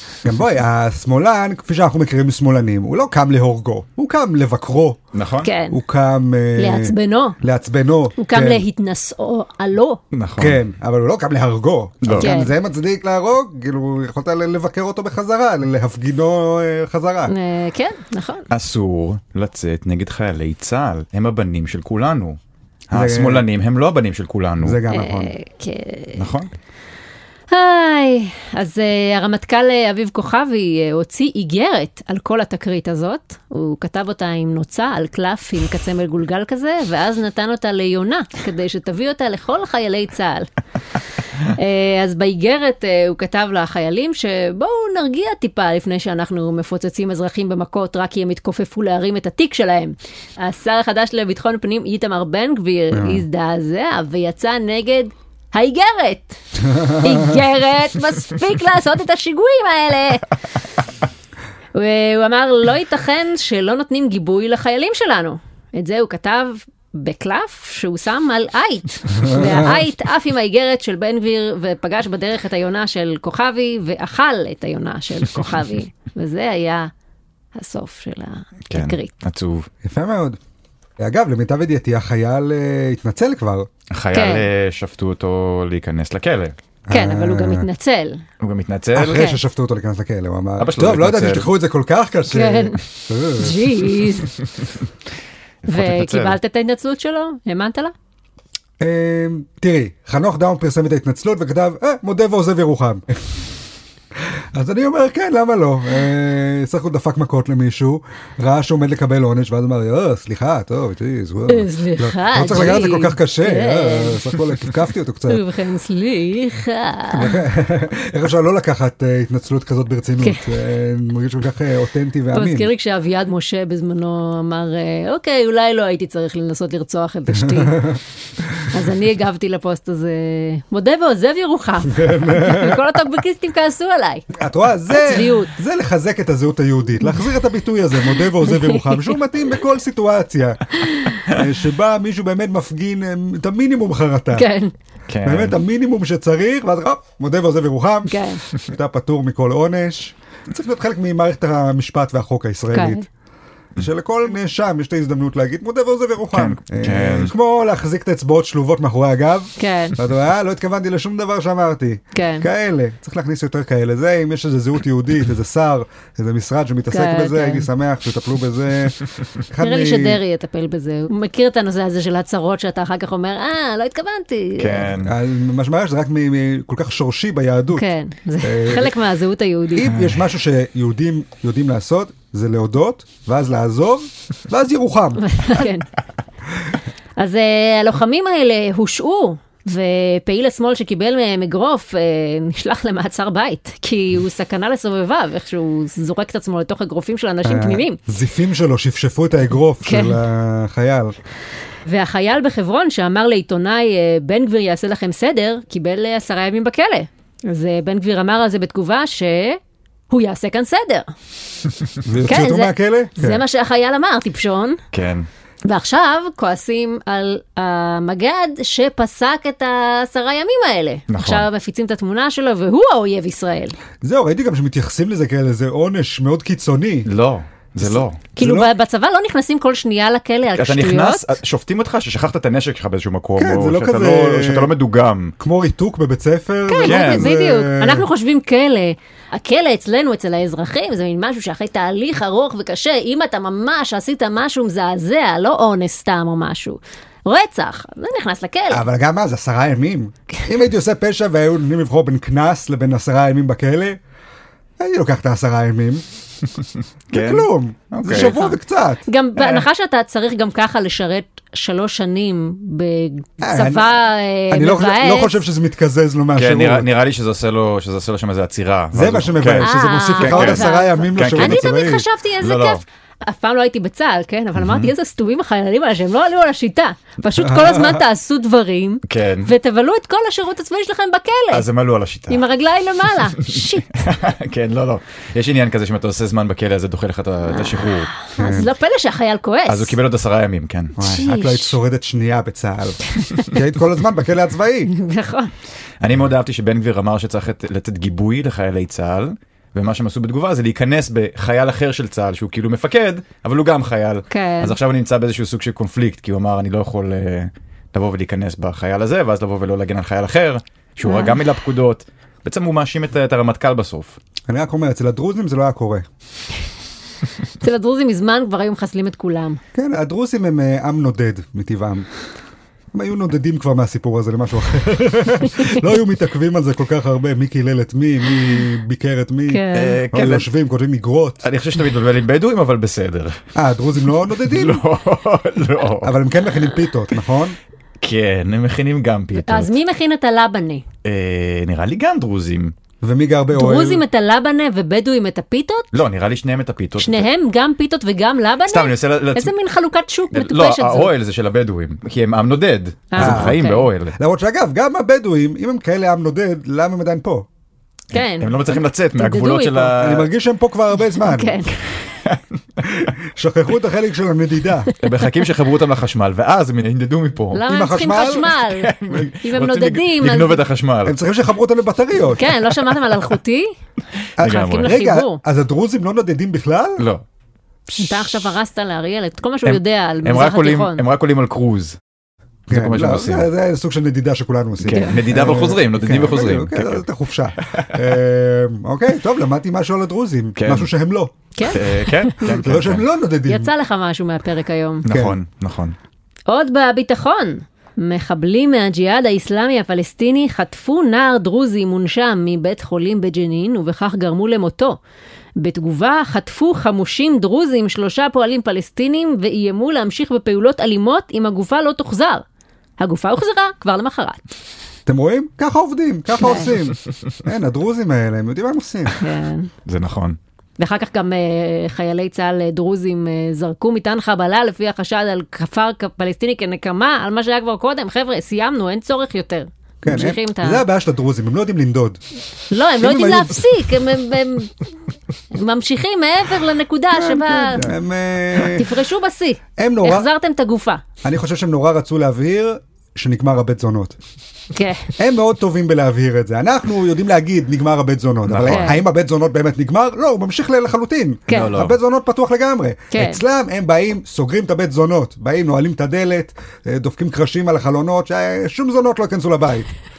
גם כן, בואי, השמאלן, כפי שאנחנו מכירים משמאלנים, הוא לא קם להורגו, הוא קם לבקרו, נכון? כן, הוא קם... אה, לעצבנו. לעצבנו. הוא קם כן. להתנשאו עלו. נכון. כן, אבל הוא לא קם להרגו. לא. אז גם כן. זה מצדיק להרוג, כאילו יכולת ל- לבקר אותו בחזרה, ל- להפגינו אה, חזרה. אה, כן, נכון. אסור לצאת נגד חיילי צה"ל, הם הבנים של כולנו. השמאלנים הם לא הבנים של כולנו, זה גם נכון. אה, כן. נכון? היי, אז אה, הרמטכ"ל אה, אביב כוכבי אה, הוציא איגרת על כל התקרית הזאת. הוא כתב אותה עם נוצה על קלף עם קצה מגולגל כזה, ואז נתן אותה ליונה, כדי שתביא אותה לכל חיילי צה"ל. אה, אז באיגרת אה, הוא כתב לחיילים שבואו נרגיע טיפה לפני שאנחנו מפוצצים אזרחים במכות רק כי הם התכופפו להרים את התיק שלהם. השר החדש לביטחון פנים איתמר בן גביר הזדעזע ויצא נגד האיגרת. איגרת, מספיק לעשות את השיגועים האלה. הוא הוא אמר, לא ייתכן שלא נותנים גיבוי לחיילים שלנו. את זה הוא כתב בקלף שהוא שם על עייט. והעייט עף עם האיגרת של בן גביר ופגש בדרך את היונה של כוכבי ואכל את היונה של כוכבי. וזה היה הסוף של כן, התקרית. עצוב. יפה מאוד. אגב, למיטב ידיעתי, החייל אה, התנצל כבר. החייל כן. אה, שפטו אותו להיכנס לכלא. כן, אבל הוא גם התנצל. הוא גם התנצל. אחרי כן. ששפטו אותו להיכנס לכלא, הוא אמר, אה, לא. אבא שלו טוב, לא ידעתי התנצל." שתיקחו את זה כל כך קשה. כן. אה. ג'יז. לפחות התנצל. וקיבלת את ההתנצלות שלו? האמנת לה? אמ, תראי, חנוך דאום פרסם את ההתנצלות וכתב, אה, מודה ועוזב ירוחם. אז אני אומר, כן, למה לא? אה, סך הכול דפק מכות למישהו, ראה שעומד לקבל עונש, ואז אמר, אה, סליחה, טוב, ג'יז, וואו. אה, סליחה, לא- לא צריך לגעת את זה כל כך קשה, ג'יז, כן. אה, סך הכול כפכפתי אותו קצת. ובכן, סליחה. איך אפשר לא לקחת אה, התנצלות כזאת ברצינות? כן. אה, אני מרגיש כל כך אה, אותנטי אתה ואמין. מזכיר לי כשאביעד משה בזמנו אמר, אה, אוקיי, אולי לא הייתי צריך לנסות לרצוח את אשתי. אז אני הגבתי לפוסט הזה, מודה ועוזב ירוחם. וכל הטוקבקיסטים כעסו עליי. את רואה, זה, הצביעות. זה לחזק את הזהות היהודית, להחזיר את הביטוי הזה, מודה ועוזב ירוחם, שהוא מתאים בכל סיטואציה, אה, שבה מישהו באמת מפגין אה, את המינימום חרטה. כן, כן. באמת המינימום שצריך, ואז הופ, מודה ועוזב ירוחם, כן. אתה פטור מכל עונש. זה צריך להיות חלק ממערכת המשפט והחוק הישראלית. כן. שלכל נאשם יש את ההזדמנות להגיד מודה ועוזב ירוחם. כן, אה, כן. כמו להחזיק את האצבעות שלובות מאחורי הגב. כן. ואתה אומר, "אה, לא התכוונתי לשום דבר שאמרתי. כן. כאלה, צריך להכניס יותר כאלה. זה, אם יש איזה זהות יהודית, איזה שר, איזה משרד שמתעסק כן, בזה, כן. הייתי שמח שיטפלו בזה. אחד נראה לי מ- שדרעי יטפל בזה, הוא מכיר את הנושא הזה של הצהרות שאתה אחר כך אומר, אה, לא התכוונתי. כן. אה. המשמעות שזה רק מ- מ- כל כך שורשי ביהדות. כן, זה אה, חלק מהזהות היהודית. אם יש משהו שיהודים יודעים לעשות, זה להודות, ואז לעזוב, ואז ירוחם. כן. אז אה, הלוחמים האלה הושעו. ופעיל השמאל שקיבל מהם אגרוף אה, נשלח למעצר בית, כי הוא סכנה לסובביו, איך שהוא זורק את עצמו לתוך אגרופים של אנשים תמימים. הזיפים שלו שפשפו את האגרוף כן. של החייל. והחייל בחברון שאמר לעיתונאי, אה, בן גביר יעשה לכם סדר, קיבל אה, עשרה ימים בכלא. אז אה, בן גביר אמר על זה בתגובה ש... הוא יעשה כאן סדר. ויוציאו אותו זה- מהכלא? זה כן. מה שהחייל אמר, טיפשון. כן. ועכשיו כועסים על המג"ד שפסק את העשרה ימים האלה. נכון. עכשיו מפיצים את התמונה שלו והוא האויב ישראל. זהו, ראיתי גם שמתייחסים לזה כאל איזה עונש מאוד קיצוני. לא, זה לא. כאילו לא- ב- בצבא לא נכנסים כל שנייה לכלא על אתה שטויות. נכנס, אה, שופטים אותך ששכחת את הנשק שלך באיזשהו מקום, כן, זה או לא שאתה כזה- לא- שאתה לא מדוגם. כמו ריתוק בבית ספר. כן, כן, זה... זה- בדיוק. אנחנו חושבים כלא. הכלא אצלנו, אצל האזרחים, זה מין משהו שאחרי תהליך ארוך וקשה, אם אתה ממש עשית משהו מזעזע, לא אונס סתם או משהו. רצח, זה נכנס לכלא. אבל גם אז עשרה ימים. אם הייתי עושה פשע והיו נותנים לבחור בין קנס לבין עשרה ימים בכלא, הייתי לוקח את העשרה ימים. זה כן? כלום. זה אוקיי. שבוע וקצת. גם בהנחה שאתה צריך גם ככה לשרת שלוש שנים בצבא אה, אה, אני לא חושב- מבאס. לא חושב שזה מתקזז לו מהשירות. כן, נראה- נראה לי שזה עושה לו שזה עושה לו שם איזה עצירה. זה ואז מה הוא- כן. שמבאס, שזה אה, מוסיף לך כן, עוד כן. עשרה ימים כן, לשירות כן. אני הצבאי. תמיד חשבתי איזה לא, לא. כיף. אף פעם לא הייתי בצה"ל, כן? אבל אמרתי איזה סתומים החיילים האלה שהם לא עלו על השיטה. פשוט כל אה. הזמן תעשו דברים, כן. ותבלו את כל השירות הצבאי שלכם בכלא, אז הם עלו על השיטה. עם הרגליים למעלה. שיט. כן, לא, לא. יש עניין כזה שאם אתה עושה זמן בכלא אז זה דוחה לך את ה- את השחרור. אז לא פלא שהחייל כועס. אז הוא קיבל עוד עשרה ימים, כן. וואי, את לא היית שורדת שנייה בצה"ל. כי היית כל הזמן בכלא הצבאי. נכון. אני מאוד אהבתי שבן גביר אמר שצריך לת- לתת גיבוי לחיילי צה"ל. ומה שהם עשו בתגובה זה להיכנס בחייל אחר של צה"ל שהוא כאילו מפקד אבל הוא גם חייל כן. אז עכשיו אני נמצא באיזשהו סוג של קונפליקט כי הוא אמר אני לא יכול אה, לבוא ולהיכנס בחייל הזה ואז לבוא ולא להגן על חייל אחר שהוא אה. רק גם מילא פקודות בעצם הוא מאשים את, את הרמטכ"ל בסוף. אני רק אומר, אצל הדרוזים זה לא היה קורה. אצל הדרוזים מזמן כבר היו מחסלים את כולם. כן, הדרוזים הם אה, עם נודד מטבעם. הם היו נודדים כבר מהסיפור הזה למשהו אחר. לא היו מתעכבים על זה כל כך הרבה, מי קילל את מי, מי ביקר את מי. כן. אה, הם היו כן, אה, יושבים, כותבים אגרות. אני חושב שאתה מתבלבל עם בדואים אבל בסדר. אה, הדרוזים לא נודדים? לא, לא. אבל הם כן מכינים פיתות, נכון? כן, הם מכינים גם פיתות. אז מי מכין את הלבנה? אה, נראה לי גם דרוזים. ומי גר באוהל? דרוזים את הלבנה ובדואים את הפיתות? לא, נראה לי שניהם את הפיתות. שניהם גם פיתות וגם לבנה? אוקיי. סתם, אני עושה לעצמי... איזה מין חלוקת שוק לא, מטופשת זאת. האוהל זה של הבדואים, כי הם עם נודד, אה, אז הם חיים אוקיי. באוהל. למרות שאגב, גם הבדואים, אם הם כאלה עם נודד, למה הם עדיין פה? כן. הם לא מצליחים לצאת תדדו מהגבולות של איתו. ה... אני מרגיש שהם פה כבר הרבה זמן. כן. שכחו את החלק של הנדידה. הם מחכים שיחברו אותם לחשמל, ואז הם ינדדו מפה. למה עם הם צריכים החשמל? חשמל? אם הם כן, רוצים נודדים, לג- אז... לגנוב את החשמל. הם צריכים שיחברו אותם לבטריות. כן, לא שמעתם על אלחוטי? מחכים לגמרי. רגע, לחיבור. אז הדרוזים לא נודדים בכלל? לא. אתה עכשיו הרסת לאריאל את כל מה שהוא הם- יודע על הם מזרח רק עולים- התיכון. הם רק עולים על קרוז. זה כל כן, מה שהם לא, עושים. זה- זה סוג של נדידה שכולנו עושים. כן, נדידה אבל אה, חוזרים, נודדים כן, וחוזרים. בדיוק, כן, כן, זאת כן. זאת החופשה. אה, אוקיי, טוב, למדתי משהו על הדרוזים. כן. משהו שהם לא. כן, אה, כן, כן, זה לא כן. שהם כן. לא נודדים. יצא לך משהו מהפרק היום. נכון, נכון. עוד בביטחון. מחבלים מהג'יהאד האיסלאמי הפלסטיני חטפו נער דרוזי מונשם מבית חולים בג'נין ובכך גרמו למותו. בתגובה חטפו חמושים דרוזים שלושה פועלים פלסטינים ואיימו להמשיך בפעולות אלימות אם הגופה לא תוחזר. הגופה הוחזרה כבר למחרת. אתם רואים? ככה עובדים, ככה עושים. אין, הדרוזים האלה, הם יודעים מה הם עושים. כן. זה נכון. ואחר כך גם אה, חיילי צה"ל אה, דרוזים אה, זרקו מטען חבלה לפי החשד על כפר כ- פלסטיני כנקמה על מה שהיה כבר קודם. חבר'ה, סיימנו, אין צורך יותר. כן, ממשיכים הם- את ה... זה הבעיה של הדרוזים, הם לא יודעים לנדוד. לא, הם אם לא הם יודעים היו- להפסיק, הם- הם הם- הם ממשיכים מעבר לנקודה שבה... הם, אה, תפרשו בשיא, כן, הם נורא- החזרתם את הגופה. אני חושב שהם נורא רצו להבהיר שנגמר הבית זונות. כן. הם מאוד טובים בלהבהיר את זה. אנחנו יודעים להגיד נגמר הבית זונות, אבל נכון. האם הבית זונות באמת נגמר? לא, הוא ממשיך ל- לחלוטין. כן. לא, לא. הבית זונות פתוח לגמרי. כן. אצלם הם באים, סוגרים את הבית זונות, באים, נועלים את הדלת, אה, דופקים קרשים על החלונות, ששום זונות לא ייכנסו לבית.